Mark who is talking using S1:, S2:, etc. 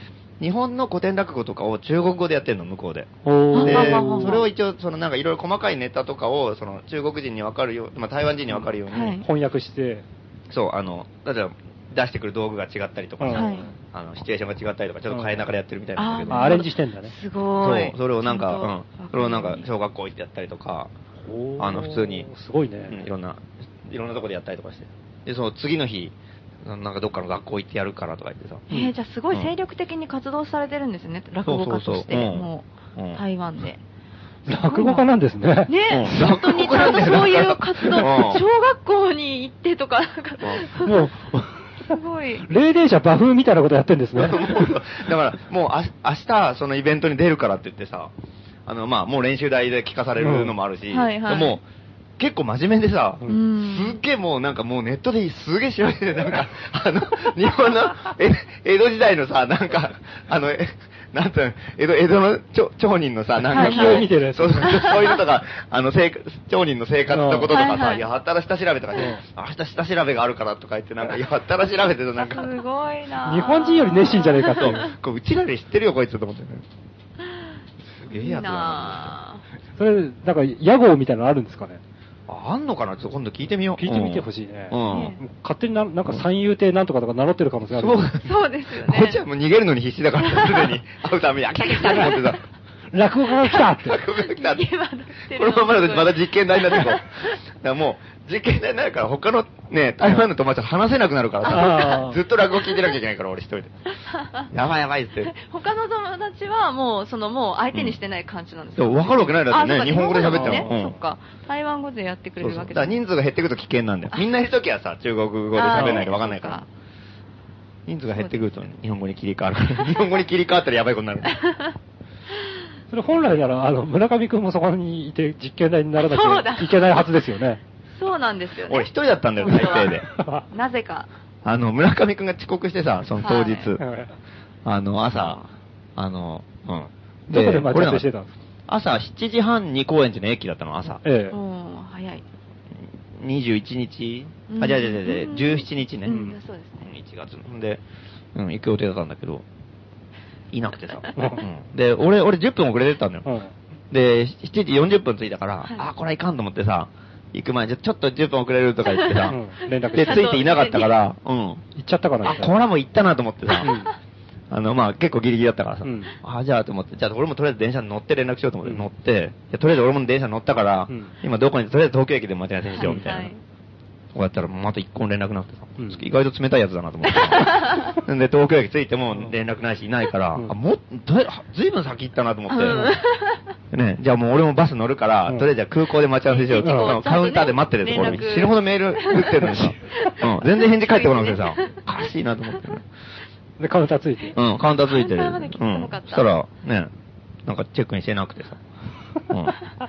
S1: 日本の古典落語とかを中国語でやってるの、向こうで。
S2: お
S1: で、
S3: ああああああ
S1: それを一応、そのなんかいろいろ細かいネタとかを、その中国人にわかるよう、まあ台湾人にわかるように、
S3: はい
S2: 翻訳して、
S1: そう、あの、例えば出してくる道具が違ったりとかさ、
S3: はい
S1: あの、シチュエーションが違ったりとか、ちょっと変えながらやってるみたいなんだけど。
S2: あアレンジしてんだね。
S3: すごい
S1: そ。う、それをなん
S3: ちゃ
S1: か、
S3: と
S1: うん、それをなんか、小学校行ってやったりとか、あの、普通に、
S2: すごい
S1: うん
S2: ね
S1: い。ろんな、いろんなとこでやったりとかして。で、その次の日、ななんかどっかの学校行ってやるからとか言ってさ。
S3: えーじゃあすごい精力的に活動されてるんですよね、落語家として、
S1: そうそうそううん
S3: もう、
S1: うん
S3: 台湾で。
S2: 落語家なんで すね。
S3: ね、
S1: うん
S3: 本当にちゃんとそういう活動、
S1: うん
S3: 小学校に行ってとか、なんか
S2: もう、
S3: すごい。
S2: 霊霊者馬風みたいなことやってんで す
S1: も
S2: ね
S1: う。 だから、もうあ明日、そのイベントに出るからって言ってさ、あの、まあ、もう練習台で聞かされるのもあるし、
S3: うんはいはい
S1: でもう、結構真面目でさ、
S2: う
S3: うん
S1: すっげえもうなんかもうネットですげえ調べて、なんか、あの、日本の、え、江戸時代のさ、なんか、あの、えなんていうの、江戸、江戸の町町人のさ、なんか、
S3: はいはい
S2: 見てるやつ
S1: そうそうそういうのとか、あの、生活町人の生活のこととかさ、
S3: うんはいはい
S1: やったら下調べとかね、明日下調べがあるからとか言って、なんか、やったら調べてたなん
S3: す
S1: か、
S3: ごいな
S2: 日本人より熱心じゃねえかって
S1: そ
S2: いうう。
S1: こううちらより知ってるよ、こいつと思ってね。すげえ
S3: いい
S1: やつだな。
S3: な
S2: それ、なんか、屋号みたいなのあるんですかね。
S1: ああんのかなちょっと今度聞いてみよう。
S2: 聞いてみてほ
S1: い。
S2: しいね。
S1: う
S3: ね
S1: ん。
S2: 勝手にな、なんか三遊亭なんとかとか名乗ってる可能性ある
S1: そ
S2: よ
S1: う
S2: ね。
S3: そうですよね。
S1: こっちはもう逃げるのに必死だから、すで に。会うために、あ、来た来た来たってさ、
S2: 落語家が来たって。
S1: ここ来たって
S3: 逃げ惑ってる
S1: このままだとまた実験台にな ってこう。だからもう、実験台になるから、他のね、台湾の友達と話せなくなるからさ、
S2: あ
S1: ずっと落語聞いてなきゃいけないから、俺一 人で。やばいやばいって。
S3: 他の友達はもう、そのもう相手にしてない感じなんです
S1: でも分かるわけないだってね
S3: あそか
S1: 日本語で喋
S2: っても
S3: 日本語だもんね
S1: うん
S3: そっか。台湾語でやってくれ
S1: そう
S3: る
S1: そう
S3: わ
S1: だ
S3: け
S1: から人数が減ってくると危険なんだよ。みんないるときはさ、中国語で喋らないと分かんないから。人数が減ってくると日本語に切り替わる から。日本語に切り替わったらやばいことになる。
S2: それ本来なら、あの、村上くんもそこにいて実験台にならな
S3: そう
S2: きゃ
S3: だ
S2: いけないはずですよね。
S3: そうなんですよね。
S1: 俺一人だったんだよ、台北で。
S3: なぜか。
S1: あの、村上くんが遅刻してさ、その当日。
S3: は
S1: あの、朝、あの、うん。
S2: どこで待ち合わせしてたん
S1: 俺
S2: ですか
S1: ら朝7時半に高円寺の駅だったの、朝。
S2: え
S3: う
S2: え。
S3: ん、早い。
S1: 21日、
S3: うん
S1: あ、じゃあじゃあじゃあじゃあ
S3: うん
S1: 17日ね。
S3: うんそうですね
S1: 1月の。で、うん、行く予定だったんだけど、いなくてさ。
S2: うん
S1: うんで、俺、俺10分遅れてったんだよ。
S2: うん
S1: で、7時40分着いたから、
S3: はい
S1: あ、これはいかんと思ってさ、行く前に、じゃあちょっと10分遅れるとか言ってさ、
S2: うん連絡
S1: で、
S2: し
S1: 着
S2: て
S1: いていなかったから、うん。
S2: 行っちゃったかな
S1: あ、これはもう行ったなと思ってさ、
S2: うん
S1: あの、まあ結構ギリギリだったからさ、
S2: うん
S1: あ、じゃあと思って、じゃあ俺もとりあえず電車に乗って連絡しようと思って、
S2: うん
S1: 乗って、いやとりあえず俺も電車に乗ったから、
S2: うん
S1: 今どこに、とりあえず東京駅で待ち合わせにしようみたいな。
S3: はいはい
S1: こうやったらまた一個も連絡なくてさ、
S2: うん
S1: 意外と冷たいやつだなと思 って。で、東京駅着いても連絡ないし、いないから、
S2: うん
S1: あもどれずいぶん先行ったなと思って、 ね、じゃあもう俺もバス乗るから、
S2: うん
S1: とりあえずじゃあ空港で待ち合わせしようって、
S2: うん
S1: そのカウンターで待ってるところに、
S3: 連絡
S1: 死ぬほどメール打ってるのにさ、うん、全然返事返ってこなくて さ、おかしいなと思って、ね。
S2: で、カウンターついて。
S1: うん、カウンターついてる。
S3: カウンターまで来て
S1: う
S3: なか
S1: ん
S3: った。
S1: そしたら、ね、なんかチェックにしてなくてさ。うん。
S3: あれ